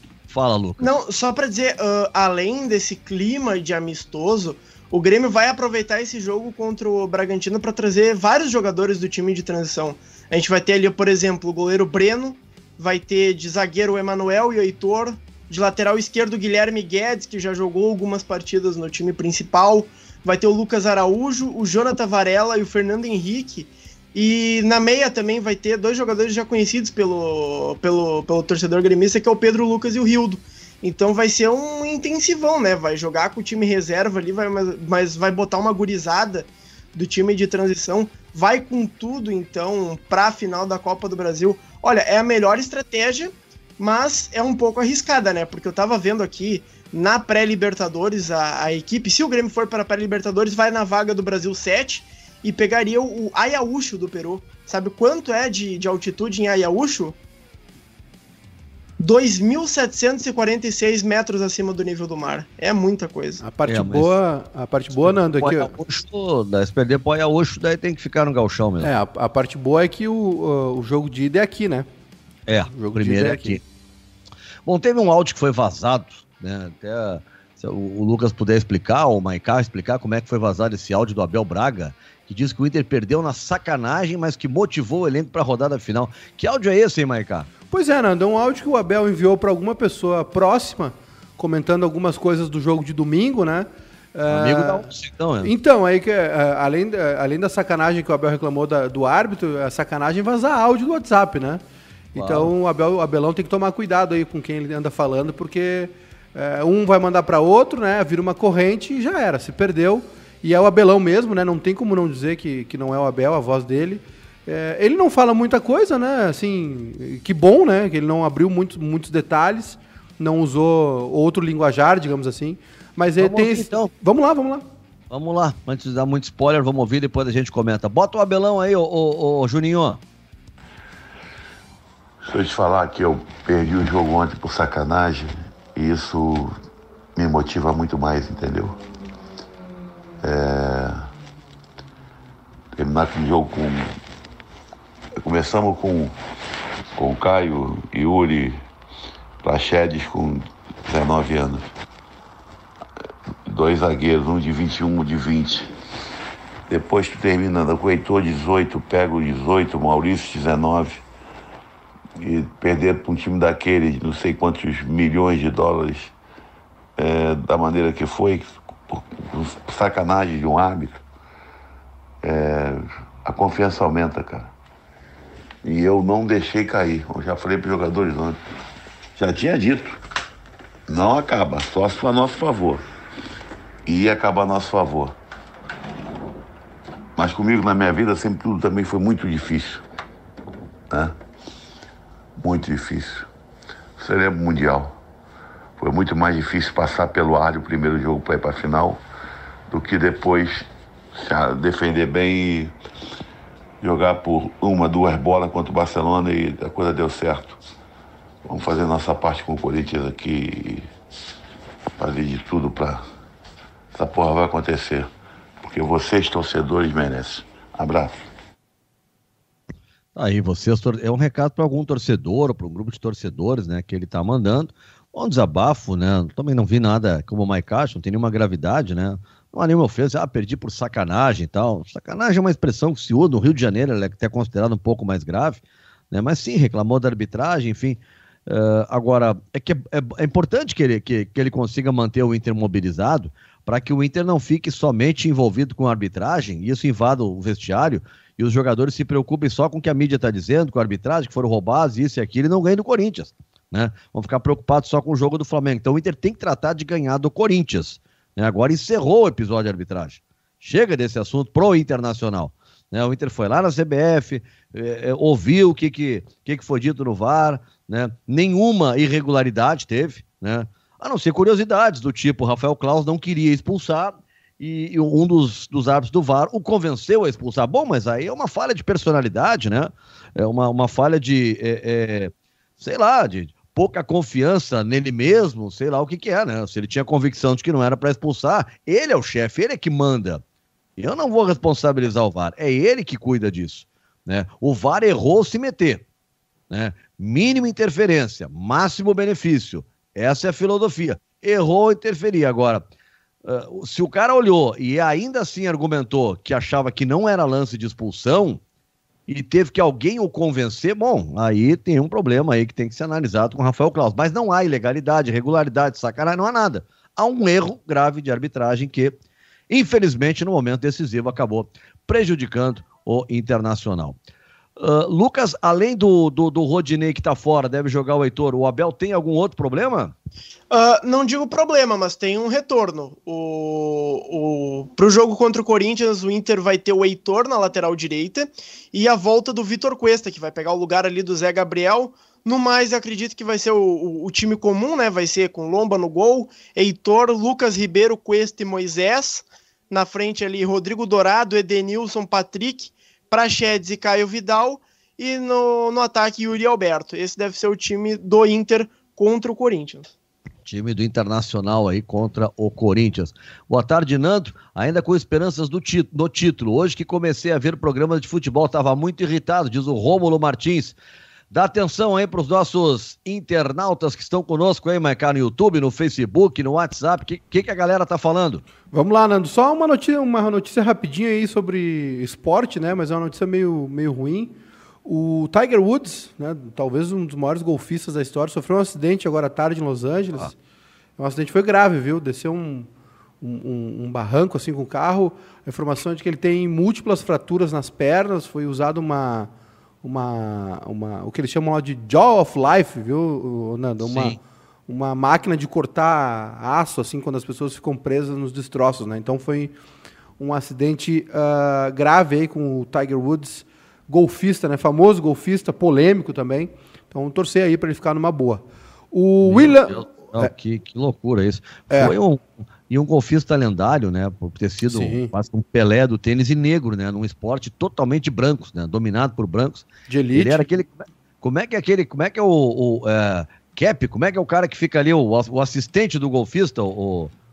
fala, Lucas. Não, só para dizer, além desse clima de amistoso, o Grêmio vai aproveitar esse jogo contra o Bragantino para trazer vários jogadores do time de transição. A gente vai ter ali, por exemplo, o goleiro Breno, vai ter de zagueiro o Emanuel e o Heitor, de lateral esquerdo o Guilherme Guedes, que já jogou algumas partidas no time principal, vai ter o Lucas Araújo, o Jonathan Varela e o Fernando Henrique, e na meia também vai ter dois jogadores já conhecidos pelo, pelo, pelo torcedor gremista, que é o Pedro Lucas e o Rildo. Então vai ser um intensivão, né? Vai jogar com o time reserva ali, vai, mas vai botar uma gurizada do time de transição. Vai com tudo, então, para a final da Copa do Brasil. Olha, é a melhor estratégia, mas é um pouco arriscada, né? Porque eu tava vendo aqui na pré-Libertadores a, a equipe, se o Grêmio for para a pré-Libertadores, vai na vaga do Brasil 7 e pegaria o Ayaúcho do Peru. Sabe quanto é de, de altitude em Ayaúcho? 2.746 metros acima do nível do mar. É muita coisa. A parte é, boa, a parte boa, Nando, aqui. Ayaúcho, se perder pro Ayaúcho, daí tem que ficar no galchão mesmo. É, a, a parte boa é que o, o jogo de ida é aqui, né? É, o jogo primeiro é, é aqui. aqui. Bom, teve um áudio que foi vazado, né? Até se o, o Lucas puder explicar, ou o Maicá explicar como é que foi vazado esse áudio do Abel Braga, que diz que o Inter perdeu na sacanagem, mas que motivou o elenco para a rodada final. Que áudio é esse, hein, Maicá? Pois é, Nando, é um áudio que o Abel enviou para alguma pessoa próxima, comentando algumas coisas do jogo de domingo, né? Amigo da onça, então, é. Então, aí que, uh, além, uh, além da sacanagem que o Abel reclamou da, do árbitro, a sacanagem vazar áudio do WhatsApp, né? Então o, Abel, o Abelão tem que tomar cuidado aí com quem ele anda falando, porque uh, um vai mandar para outro, né? Vira uma corrente e já era. Se perdeu, e é o Abelão mesmo, né? Não tem como não dizer que, que não é o Abel, a voz dele. É, ele não fala muita coisa, né? Assim, que bom, né? Que ele não abriu muito, muitos detalhes, não usou outro linguajar, digamos assim. Mas ele tem. Ouvir, esse... então. Vamos lá, vamos lá. Vamos lá, antes de dar muito spoiler, vamos ouvir, depois a gente comenta. Bota o Abelão aí, ô, ô, ô Juninho. Se eu te falar que eu perdi o jogo ontem por sacanagem, isso me motiva muito mais, entendeu? É... Terminar aquele jogo com. Começamos com, com Caio, Yuri, Prachedes com 19 anos. Dois zagueiros, um de 21, um de 20. Depois tu termina com o Heitor 18, pego 18, Maurício 19. E perder para um time daquele não sei quantos milhões de dólares, é, da maneira que foi, sacanagem de um árbitro, é, a confiança aumenta, cara. E eu não deixei cair. Eu já falei para os jogadores ontem. Já tinha dito. Não acaba, só se for a nosso favor. E ia acabar a nosso favor. Mas comigo na minha vida sempre tudo também foi muito difícil. Né? Muito difícil. Você lembra o Mundial. Foi muito mais difícil passar pelo ar o primeiro jogo para ir para a final do que depois defender bem e jogar por uma, duas bolas contra o Barcelona e a coisa deu certo. Vamos fazer nossa parte com o Corinthians aqui e fazer de tudo para essa porra vai acontecer porque vocês, torcedores, merecem. Abraço. Aí, vocês, é um recado para algum torcedor, para um grupo de torcedores, né, que ele está mandando. Um desabafo, né? Também não vi nada como o Maicacho, não tem nenhuma gravidade, né? Não há nenhuma ofensa, ah, perdi por sacanagem e tal. Sacanagem é uma expressão que se usa no Rio de Janeiro, ela é até considerada um pouco mais grave, né? Mas sim, reclamou da arbitragem, enfim. Uh, agora, é que é, é, é importante que ele, que, que ele consiga manter o Inter mobilizado, para que o Inter não fique somente envolvido com a arbitragem, e isso invada o vestiário, e os jogadores se preocupem só com o que a mídia está dizendo, com a arbitragem, que foram roubados, isso e aquilo, e não ganhem do Corinthians. Né? Vão ficar preocupados só com o jogo do Flamengo. Então o Inter tem que tratar de ganhar do Corinthians. Né? Agora encerrou o episódio de arbitragem. Chega desse assunto pro Internacional. Né? O Inter foi lá na CBF, é, é, ouviu o que, que, que, que foi dito no VAR, né? nenhuma irregularidade teve. Né? A não ser curiosidades do tipo, Rafael Claus não queria expulsar e, e um dos, dos árbitros do VAR o convenceu a expulsar. Bom, mas aí é uma falha de personalidade, né? É uma, uma falha de, é, é, sei lá, de pouca confiança nele mesmo, sei lá o que que é, né? Se ele tinha convicção de que não era para expulsar, ele é o chefe, ele é que manda. Eu não vou responsabilizar o VAR, é ele que cuida disso, né? O VAR errou se meter, né? Mínima interferência, máximo benefício. Essa é a filosofia. Errou, interferir. Agora, uh, se o cara olhou e ainda assim argumentou que achava que não era lance de expulsão e teve que alguém o convencer, bom, aí tem um problema aí que tem que ser analisado com o Rafael Claus. Mas não há ilegalidade, irregularidade, sacanagem, não há nada. Há um erro grave de arbitragem que, infelizmente, no momento decisivo acabou prejudicando o Internacional. Uh, Lucas, além do, do, do Rodinei que tá fora, deve jogar o Heitor, o Abel tem algum outro problema? Uh, não digo problema, mas tem um retorno. O, o, pro jogo contra o Corinthians, o Inter vai ter o Heitor na lateral direita e a volta do Vitor Cuesta, que vai pegar o lugar ali do Zé Gabriel. No mais, acredito que vai ser o, o, o, time comum, né? Vai ser com Lomba no gol, Heitor, Lucas Ribeiro, Cuesta e Moisés. Na frente ali, Rodrigo Dourado, Edenilson, Patrick Praxedes e Caio Vidal. E no, no ataque, Yuri Alberto. Esse deve ser o time do Inter contra o Corinthians. Time do Internacional aí contra o Corinthians. Boa tarde, Nando. Ainda com esperanças do, do título. Hoje que comecei a ver programas de futebol, estava muito irritado, diz o Rômulo Martins. Dá atenção aí para os nossos internautas que estão conosco aí, Maicá, no YouTube, no Facebook, no WhatsApp. O que, que, que, a galera tá falando? Vamos lá, Nando. Só uma notícia, uma notícia rapidinha aí sobre esporte, né? Mas é uma notícia meio, meio ruim. O Tiger Woods, né, talvez um dos maiores golfistas da história, sofreu um acidente agora à tarde em Los Angeles. Ah. O acidente foi grave, viu? Desceu um, um, um, barranco assim com o carro. A informação é de que ele tem múltiplas fraturas nas pernas. Foi usado uma uma, uma o que eles chamam de jaw of life, viu, Nando? Uma, uma máquina de cortar aço, assim, quando as pessoas ficam presas nos destroços, né? Então foi um acidente uh, grave aí com o Tiger Woods, golfista, né? Famoso golfista, polêmico também. Então torcer aí para ele ficar numa boa. O Meu William. Deus. Não, é. que, que loucura isso. É. Foi um, e um golfista lendário, né? Por ter sido quase um Pelé do tênis e negro, né? Num esporte totalmente brancos, né? Dominado por brancos. De elite. Ele era aquele. Como é que é aquele, como é que é o, o é, Cap, como é que é o cara que fica ali, o, o assistente do golfista, o...